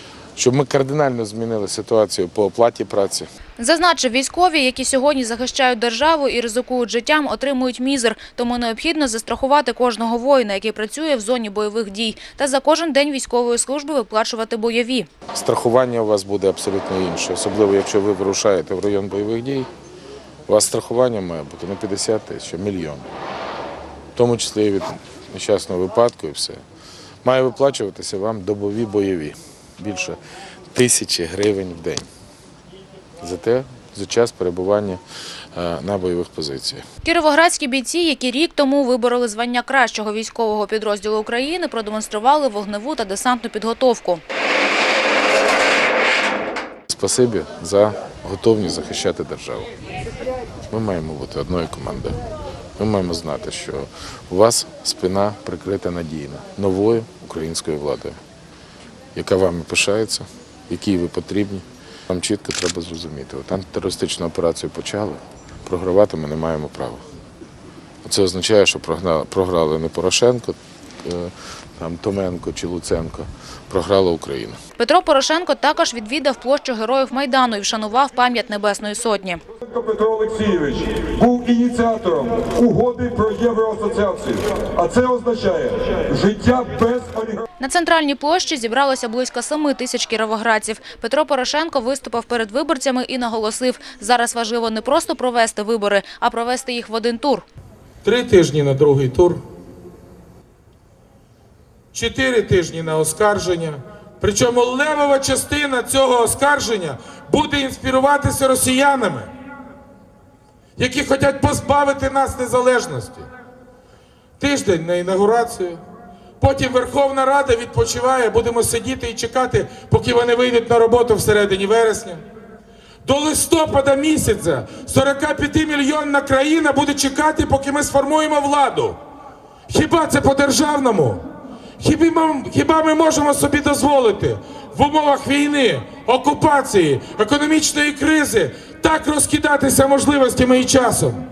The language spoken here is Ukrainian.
щоб ми кардинально змінили ситуацію по оплаті праці. Зазначив, військові, які сьогодні захищають державу і ризикують життям, отримують мізер. Тому необхідно застрахувати кожного воїна, який працює в зоні бойових дій, та за кожен день військової служби виплачувати бойові. Страхування у вас буде абсолютно інше, особливо якщо ви вирушаєте в район бойових дій. У вас страхування має бути не 50 тисяч, мільйон. В тому числі і від нещасного випадку і все. Має виплачуватися вам добові бойові. Більше тисячі гривень в день. За те, за час перебування е, на бойових позиціях. Кіровоградські бійці, які рік тому вибороли звання кращого військового підрозділу України, продемонстрували вогневу та десантну підготовку. Спасибі за готовність захищати державу. Ми маємо бути одною командою. Ми маємо знати, що у вас спина прикрита надійно новою українською владою, яка вами пишається, якій ви потрібні. Нам чітко треба зрозуміти. От антитерористичну операцію почали, програвати ми не маємо права. Це означає, що програли не Порошенко, е, там, Томенко чи Луценко, програла Україна. Петро Порошенко також відвідав площу Героїв Майдану і вшанував пам'ять Небесної Сотні. Петро Олексійович був ініціатором угоди про євроасоціацію. А це означає життя без олігархів. На центральній площі зібралося близько семи тисяч кіровоградців. Петро Порошенко виступив перед виборцями і наголосив, зараз важливо не просто провести вибори, а провести їх в один тур. Три тижні на другий тур, чотири тижні на оскарження. Причому левова частина цього оскарження буде інспіруватися росіянами, які хочуть позбавити нас незалежності. Тиждень на інаугурацію. Потім Верховна Рада відпочиває, будемо сидіти і чекати, поки вони вийдуть на роботу всередині вересня. До листопада місяця 45-мільйонна країна буде чекати, поки ми сформуємо владу. Хіба це по-державному? Хіба ми, можемо собі дозволити в умовах війни, окупації, економічної кризи так розкидатися можливостями і часом?